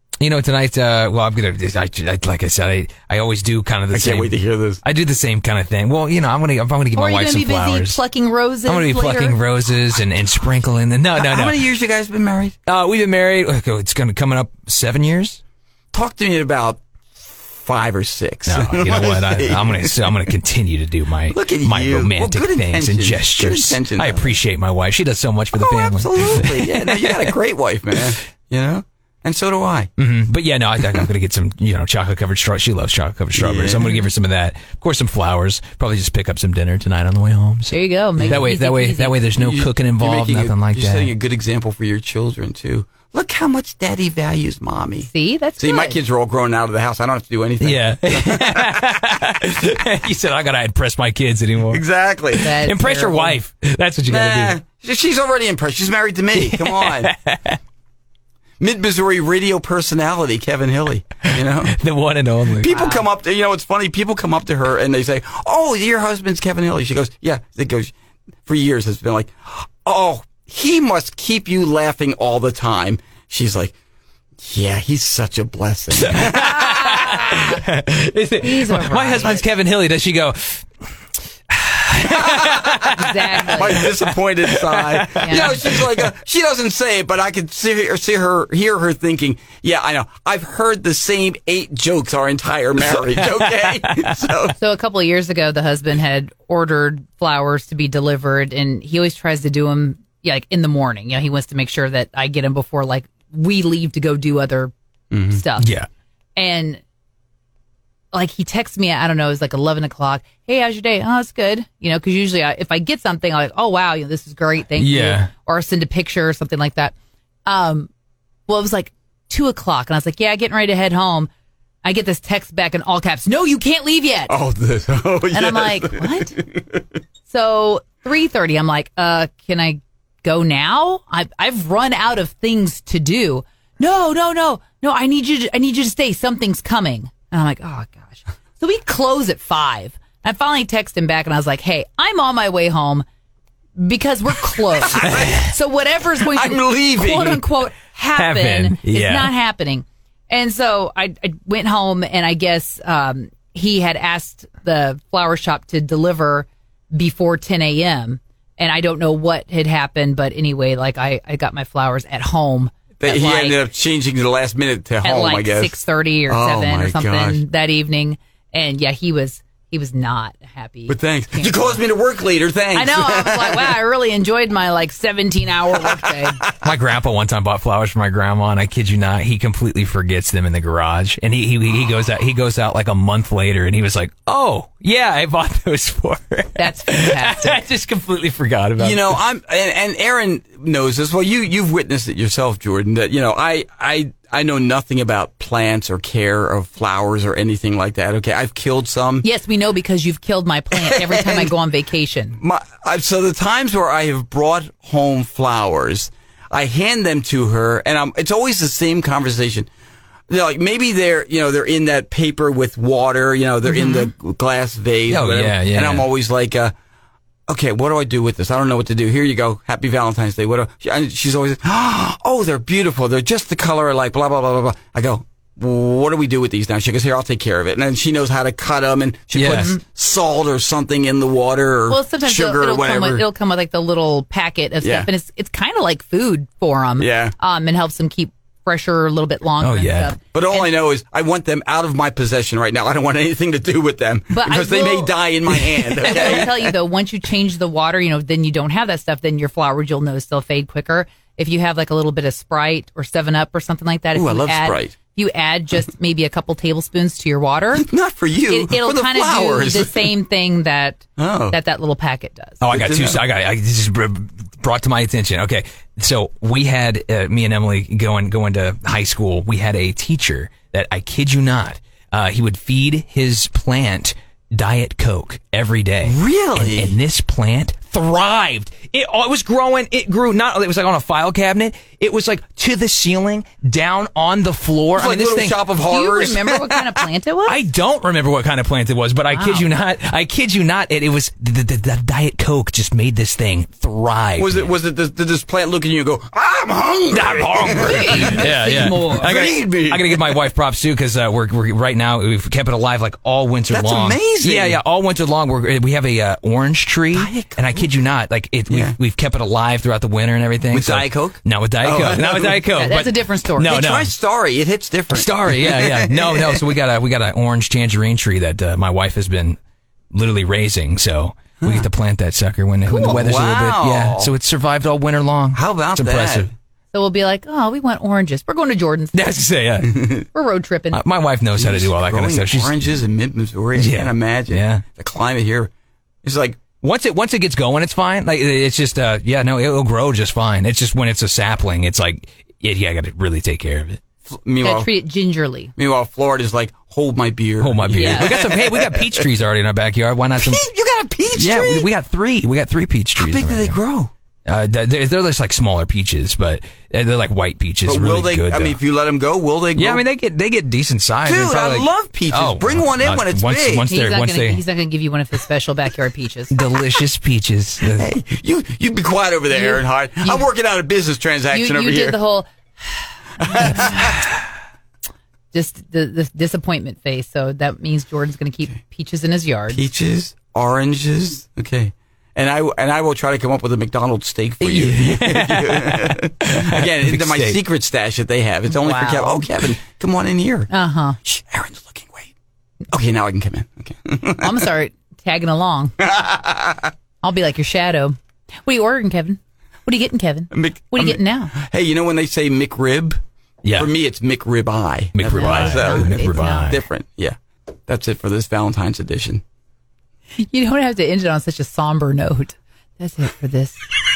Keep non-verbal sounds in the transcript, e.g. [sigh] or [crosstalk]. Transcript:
You know tonight. Uh, well, I'm gonna. I, I, like I said, I, I always do kind of the I same. can't wait to hear this. I do the same kind of thing. Well, you know, I'm gonna. I'm gonna give or my are you wife going to some be busy flowers. plucking roses? I'm gonna be later? plucking roses and and sprinkling. The, no, no, How no. many years you guys been married? Uh, we've been married. okay, It's gonna coming up seven years. Talk to me about five or six. [laughs] No, you know what? I, I'm gonna so I'm gonna continue to do my Look at my you. Well, romantic good things and intentions. Good gestures. intentions. I appreciate my wife. She does so much for the oh, family. absolutely. Yeah, no, you got a great wife, man. [laughs] Mm, You know, and so do I. Mhm. But yeah, no, I think I'm gonna get some you know chocolate covered straw. She loves chocolate covered strawberries. So I'm gonna give her some of that. Of course, some flowers. Probably just pick up some dinner tonight on the way home. So There you go. Make that it way, easy that way, peasy. that way. There's no You- cooking you're involved. making a- Nothing like you're setting a that. good example for your children too. Look how much daddy values mommy. See, that's See, my good. kids are all grown out of the house. I don't have to do anything. Yeah. [laughs] you said I gotta impress my kids anymore. exactly. That's [laughs] Impress terrible. your wife. That's what you gotta Nah, she- she's already impressed. She's married to me. Come [laughs] on. Mid Missouri radio personality Kevin Hilly. You know. do. The one and only. [laughs] People come up to you know it's funny. People come up to her and they say, "Oh, your husband's Kevin Hilly." She goes, "Yeah." It goes for years. It's been like, "Oh, he must keep you [laughs] laughing all the time." She's like, "Yeah, he's such a blessing." He's all My right. husband's Kevin Hilly. Does she go? [laughs] Exactly. my disappointed sigh. Yeah. You know, she's like, uh she doesn't say it, but I can see her, see her, hear her thinking, yeah, I know. I've heard the same eight jokes our entire [laughs] marriage, okay? so, So a couple of years ago, the husband had ordered flowers to be delivered, and he always tries to do them yeah, like in the morning. You know, he wants to make sure that I get them before like we leave to go do other stuff. Mm-hmm. Yeah. and like he texts me, I don't know, it was like eleven o'clock. Hey, how's your day? Oh, it's good. You know, because usually I, if I get something, I'm like, oh wow, you know, this is great, thank Yeah. you, or I send a picture or something like that. Um, well, it was like two o'clock, and I was like, yeah, getting ready to head home. I get this text back in all caps. No, you can't leave yet. oh, this, oh, yeah. And I'm [laughs] like, what? so 3:30, I'm like, uh, can I go now? I, I've run out of things to do. No, no, no, no. I need you. To, I need you to stay. Something's coming. And I'm like, oh gosh. So we close at five. I finally text him back, and I was like, hey, I'm on my way home because we're [laughs] closed. so whatever's going to I'm leaving. quote unquote happen, Happen. is Yeah. not happening. And so I, I went home, and I guess um, he had asked the flower shop to deliver before 10 a.m. And I don't know what had happened, but anyway, like I, I got my flowers at home. That at he like, ended up changing the last minute to at home, I like guess. six thirty or Oh, seven my or something gosh. that evening, and yeah, he was he was not happy. But thanks. Can't- You caused me to work later, thanks. I know. I was like, wow, I really enjoyed my like seventeen hour workday. My grandpa one time bought flowers for my grandma, and I kid you not, he completely forgets them in the garage. And he he, he goes out he goes out like a month later, and he was like, "Oh yeah, I bought [laughs] those for." her." That's fantastic. [laughs] I just completely forgot about. [laughs] you it. know i'm and, and aaron knows this well you you've witnessed it yourself jordan that you know i i i know nothing about plants or care of flowers or anything like that okay i've killed some Yes, we know because you've killed my plant every time I go on vacation. my I, so the times where I have brought home flowers, I hand them to her, and I'm, it's always the same conversation. They're like maybe they're you know they're in that paper with water, you know they're in the glass vase. Oh, whatever. Mm-hmm. yeah, yeah. And I'm always like, uh, okay, what do I do with this? I don't know what to do. Here you go, Happy Valentine's Day. What? Do, she- and she's always, [gasps] oh, they're beautiful. They're just the color I like. Blah blah blah blah blah. I go. What do we do with these now? She goes, Here, I'll take care of it. And then she knows how to cut them and she Yeah. puts salt or something in the water or Well, sometimes sugar it'll, it'll or whatever. come with it'll come with like the little packet of Yeah. stuff, and it's it's kind of like food for them. Yeah. um, and helps them keep fresher a little bit longer. Oh, and yeah. stuff. but all I know is I want them out of my possession right now. I don't want anything to do with them But I because they will- may die in [laughs] my hand. I Okay? will tell you though, once you change the water, you know, then you don't have that stuff. Then your flowers, you'll notice they'll fade quicker. If you have like a little bit of Sprite or Seven Up or something like that, if Ooh, I you love add, Sprite. if You [laughs] add just maybe a couple tablespoons to your water. Not for you. It, it'll for the kind of do flowers. the same thing that [laughs] Oh. that that little packet does. Oh, I got to two. know. I got. I this is br- brought to my attention. Okay, so we had uh, me and Emily going going to high school. We had a teacher that I kid you not, uh, he would feed his plant diet coke every day. Really? And, and this plant thrived. It, oh, it was growing. It grew. Not. It was like on a file cabinet. It was like to the ceiling, down on the floor. It's like I mean, this little thing. shop of Do you horrors. remember what kind of [laughs] plant it was? I don't remember what kind of plant it was, but I kid you not. I kid you not. It, it was the, the, the Diet Coke just made this thing thrive. was it? Was it? Does, did this plant look at you and go, "I'm hungry"? [laughs] I'm hungry. Oh, yeah, yeah. More. I gotta, Feed me. I gotta give my wife props too because uh, we're, we're right now we've kept it alive like all winter That's long. amazing. Yeah, yeah. All winter long, we're, we have a uh, orange tree, and I kid you not, like it, Yeah. we've, we've kept it alive throughout the winter and everything. With Diet Coke? No, with Diet Oh. Coke. Not [laughs] with Diet Coke. Yeah, that's but- a different story. No, Hey, Oh, no. Try Starry. It hits [laughs] different. Starry, yeah, yeah. No, no. So we got a we got an orange tangerine tree that uh, my wife has been literally raising. So we get to plant that sucker when, when the Cool. weather's a little bit. Yeah. Wow. So it's survived all winter long. How about it's impressive? that? so we'll be like, oh, we want oranges. We're going to Jordan's. [laughs] That's to say, yeah. We're road tripping. Uh, my wife knows how to do all that kind of stuff. Growing She's oranges in mid Missouri. I Yeah. can't imagine. Yeah. The climate here is like once it once it gets going, it's fine. Like it- it's just uh yeah no, it'll grow just fine. It's just when it's a sapling, it's like yeah, yeah I got to really take care of it. Gotta meanwhile. treat it gingerly. Meanwhile, Florida's like, hold my beer. Oh my beer. Yeah. We got some. Hey, we got peach trees already in our backyard. Why not some? You got a peach Yeah, tree? we, we got three. We got three peach trees. How big in do our they backyard. grow? Uh, they're, they're they're just like smaller peaches, but uh, they're like white peaches. But really will they? good. I though. mean, if you let them go, will they? Grow? yeah, I mean they get they get decent size. They're Dude, I probably like- love peaches. Bring one in when it's once, big. Once He's they're not, once gonna, they he's not gonna give you one of his special backyard [laughs] peaches. [laughs] delicious peaches. You you be quiet over there, You- Aaron Hart. I'm you- working out a business [laughs] you transaction you over did here. the whole just the, the disappointment face. So that means Jordan's going to keep peaches in his yard. peaches, oranges. Okay. And I and I will try to come up with a McDonald's steak for [laughs] you. [laughs] [laughs] Again, it's my steak. secret stash that they have. It's only for Wow. Kevin. Oh, Kevin, come on in here. Uh huh. Shh, Aaron's looking. Wait. Okay, now I can come in. Okay. I'm [laughs] gonna start tagging along. I'll be like your shadow. What are you ordering, Kevin? What are you getting, Kevin? Mc- what are you I'm- [laughs] getting now? Hey, you know when they say McRib? Yeah. For me, it's McRibeye. McRib eye. So- It's not. It's McRib eye. not. Different. Yeah. That's it for this Valentine's edition. You don't have to end it on such a somber note. That's it for [laughs] this